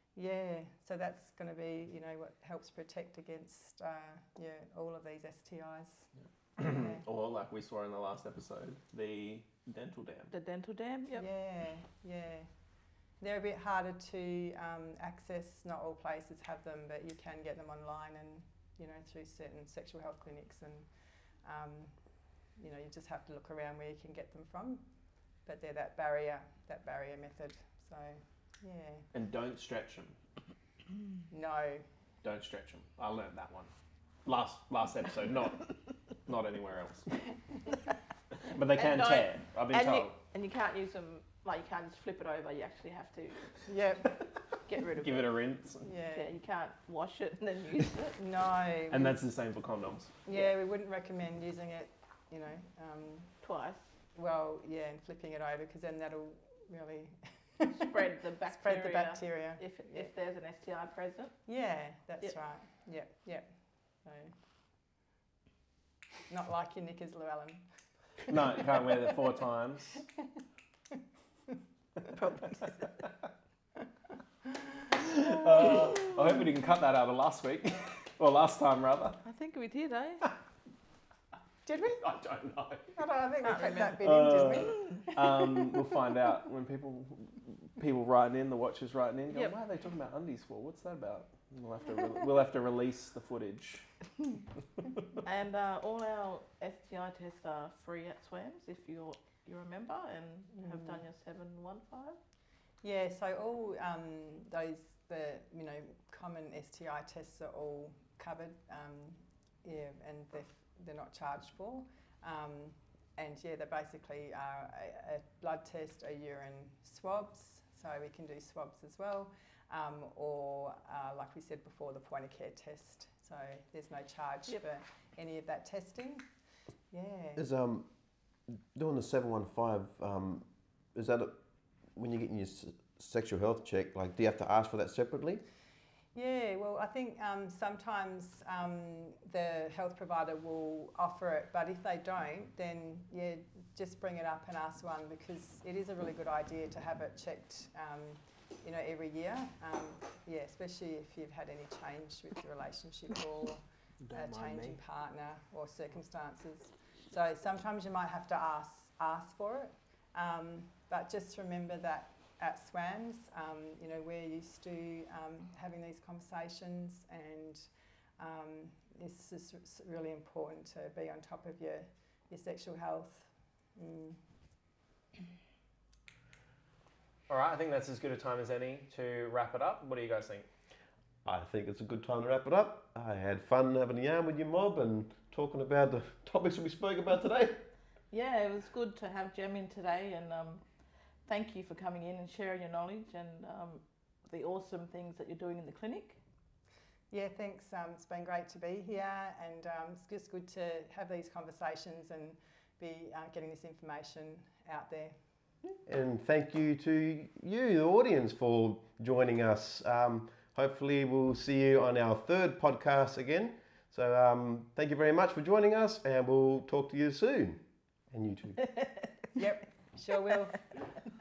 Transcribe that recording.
Yeah. So that's going to be, you know, what helps protect against, uh, yeah, all of these STIs. Yeah. or like we saw in the last episode, the dental dam. The dental dam. Yep. Yeah, yeah. They're a bit harder to um, access. Not all places have them, but you can get them online and you know through certain sexual health clinics, and um, you know you just have to look around where you can get them from. But they're that barrier, that barrier method. So yeah, And don't stretch them. no, Don't stretch them. I learned that one. Last last episode, not not anywhere else. but they can And don't- tear. I've been and you, told. and you can't use them like you can't just flip it over. You actually have to yeah, get rid of it. Give it. it a rinse. Yeah, yeah, you can't wash it and then use it. no. And that's the same for condoms. yeah, we wouldn't recommend using it. You know, um, Twice. well, yeah, and flipping it over because then that'll really Spread the bacteria. spread the bacteria. If, Yeah. if there's an STI present. Yeah, that's Yep. right. Yep, yep. So, not like your knickers, Llewelyn. No, you can't wear it four times. Uh, I hope we didn't cut that out of last week. or last time, rather. I think we did, eh? Did we? I don't know. I, don't, I think we Can't put that bit Uh, in, didn't we? Um, we'll find out when people people writing in, the watchers writing in, go, Yep. why are they talking about undies for? What's that about? We'll have to re- we'll have to release the footage. And uh, all our STI tests are free at SWAMS if you're you're a member and have done your seven one five. Yeah, so all um, those, the, you know, common STI tests are all covered, um, yeah, and they're, they're not charged for. Um, and yeah, they basically are a, a blood test, a urine swabs, so we can do swabs as well, um, or uh, like we said before, the point of care test. So there's no charge Yep. for any of that testing. Yeah. Is um doing the seven one five um is that a, when you're getting your s- sexual health check? Like, do you have to ask for that separately? Yeah, well, I think um, sometimes um, the health provider will offer it, but if they don't, then yeah, just bring it up and ask one because it is a really good idea to have it checked, um, you know, every year. Um, yeah, especially if you've had any change with your relationship or a changing partner or circumstances. So So sometimes you might have to ask ask for it, um, but just remember that at SWAMS, um, you know, we're used to um, having these conversations, and um, this is really important to be on top of your your sexual health. Mm. All right, I think that's as good a time as any to wrap it up. What do you guys think? I think it's a good time to wrap it up. I had fun having a yarn with your mob and talking about the topics that we spoke about today. Yeah, it was good to have Jem in today, and um, thank you for coming in and sharing your knowledge and um, the awesome things that you're doing in the clinic. Yeah, thanks. Um, it's been great to be here, and um, it's just good to have these conversations and be uh, getting this information out there. And thank you to you, the audience, for joining us. Um, hopefully, we'll see you on our third podcast again. So, um, thank you very much for joining us, and we'll talk to you soon. And you too. yep, sure will.